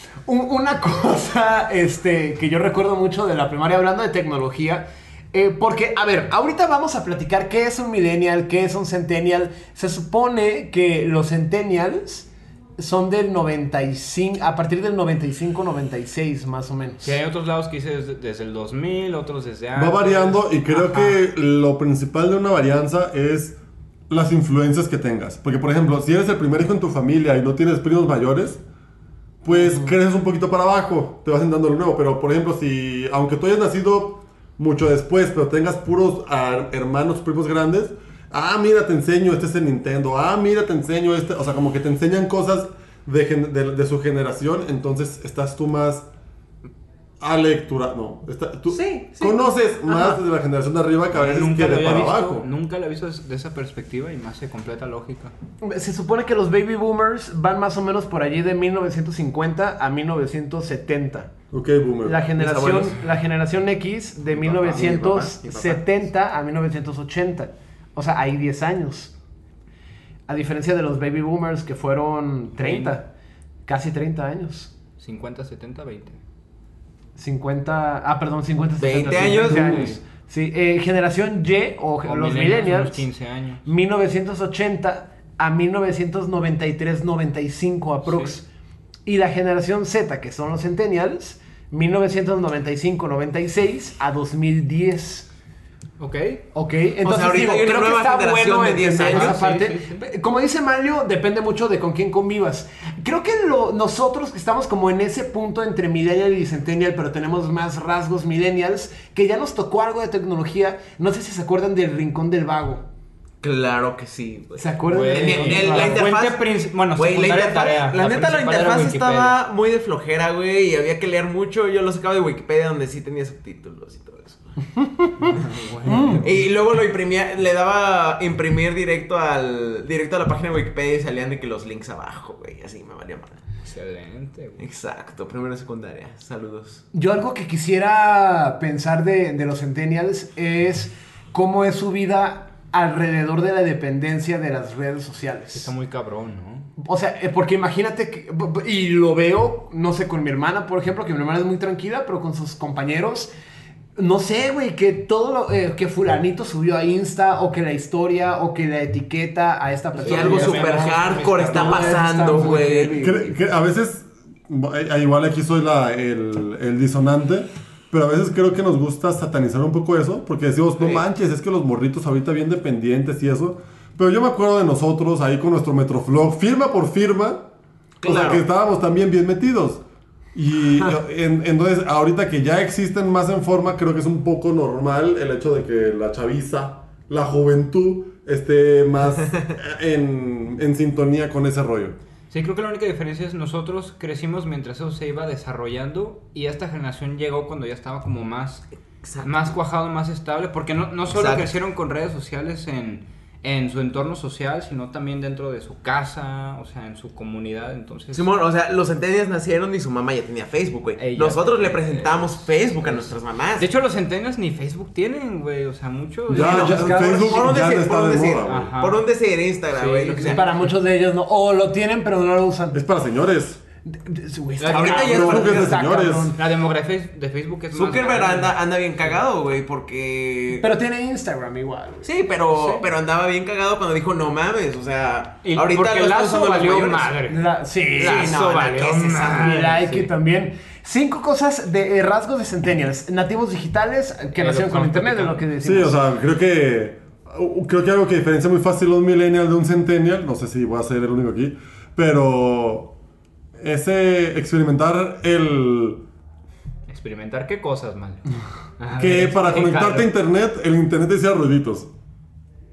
Un- una cosa este, que yo recuerdo mucho de la primaria, hablando de tecnología, eh, porque, a ver, ahorita vamos a platicar qué es un millennial, qué es un centennial. Se supone que los centennials son del 95, a partir del 95, 96 más o menos. Si hay otros lados que hice desde, desde el 2000, otros desde antes. Va variando y creo que lo principal de una varianza es las influencias que tengas. Porque, por ejemplo, si eres el primer hijo en tu familia y no tienes primos mayores, pues creces un poquito para abajo, te vas sentando lo nuevo. Pero, por ejemplo, si, aunque tú hayas nacido mucho después, pero tengas puros ah, hermanos, primos grandes, ah, mira, te enseño, este es el Nintendo, ah, mira, te enseño este, o sea, como que te enseñan cosas de, gen- de- de su generación, entonces estás tú más a lectura, no, está- tú Sí, sí. conoces más de la generación de arriba que a veces que Nunca de lo había para visto, abajo. nunca lo he visto des- de esa perspectiva y más de completa lógica. Se supone que los baby boomers van más o menos por allí de 1950 a 1970. Ok, boomer. La generación, abuelos. la generación X de Mi papá, mi papá, mi papá. 1970 a 1980. O sea, hay 10 años. A diferencia de los baby boomers que fueron 30, casi 30 años. 50, 70, 20. 50, ah, perdón, 50, 20 sí, años. 20 Sí, eh, generación Y o, O los millennials, unos millennials, 15 años. Mm. 1980 a 1993-95 aprox. Sí. Y la generación Z, que son los centennials, 1995-96 a 2010. Ok. Ok, entonces ahorita digo, hay una creo que nueva está generación bueno de 10 entender años. esa parte. Sí, sí, Como dice Mario, depende mucho de con quién convivas. Creo que lo- nosotros que estamos como en ese punto entre millennial y centennial, pero tenemos más rasgos millennials, que ya nos tocó algo de tecnología. No sé si se acuerdan del Rincón del Vago. Claro que sí, güey. ¿Se acuerdan de Güey, mi- el- la Ah, interfaz- Fuente princip- bueno, Güey, la, secundaria interfaz- tarea, la neta, la principal era interfaz Wikipedia. estaba muy de flojera, güey, y había que leer mucho. Yo lo sacaba de Wikipedia, donde sí tenía subtítulos y todo eso. y luego lo imprimía, le daba imprimir directo al directo a la página de Wikipedia y salían de que los links abajo, güey, así me valía mal. Excelente, güey. Exacto, primero secundaria. Saludos. Yo algo que quisiera pensar de, de los centennials es cómo es su vida alrededor de la dependencia de las redes sociales. Está muy cabrón, ¿no? O sea, eh, porque imagínate, que- b- b- y lo veo, no sé, con mi hermana, por ejemplo, que mi hermana es muy tranquila, pero con sus compañeros, no sé, güey, que todo lo eh, que fulanito subió a Insta, o que la historia, o que la etiqueta a esta Y persona. algo ya súper vemos, hardcore está- está No, eso pasando, está muy güey. heavy. Cre- que a veces, eh, igual aquí soy la, el, el disonante, pero a veces creo que nos gusta satanizar un poco eso, porque decimos, no Sí. manches, es que los morritos ahorita bien dependientes y eso. Pero yo me acuerdo de nosotros ahí con nuestro Metroflog, firma por firma, o sea Claro. que estábamos también bien metidos. Y en- entonces, ahorita que ya existen más en forma, creo que es un poco normal el hecho de que la chaviza, la juventud, esté más en, en sintonía con ese rollo. Sí, creo que la única diferencia es nosotros crecimos mientras eso se iba desarrollando y esta generación llegó cuando ya estaba como más, Exacto. más cuajado, más estable, porque no, no solo Exacto. crecieron con redes sociales en, en su entorno social, sino también dentro de su casa, o sea, en su comunidad, entonces... Simón, o sea, los centenias nacieron y su mamá ya tenía Facebook, güey. Ella- Nosotros le presentamos Facebook a nuestras mamás. de hecho, los centenios ni Facebook tienen, güey, o sea, muchos... Ya, Bueno, ya, es que ahora- Facebook por un ya decir, está por un de decir, moda, güey. Por un decir Instagram, Sí, güey. lo que sí, sea. Para muchos de ellos no, o lo tienen, pero no lo usan. Es para señores. Ahorita ya Pero está- creo que es de está señores. cabrón. La demografía de Facebook es más Zuckerberg grande. anda, anda bien cagado, güey, porque... Pero tiene Instagram igual. güey. sí, pero, Sí. pero andaba bien cagado cuando dijo, no mames, o sea... Y ahorita porque lo están Lazo usando los valió mayores. madre. La- sí, Lazo no, no, valió ¿qué es esa madre, mierda? Hay sí. que también. Cinco cosas de eh, rasgos de centennials. Nativos digitales que Eh, lo nacieron con estamos internet, de lo que platicando. decimos. Sí, o sea, creo que uh, creo que algo que diferencia muy fácil un millennial de un centennial, no sé si voy a ser el único aquí, pero ese experimentar el Experimentar qué cosas, mal. Ah, que para conectarte a internet, el internet decía ruiditos.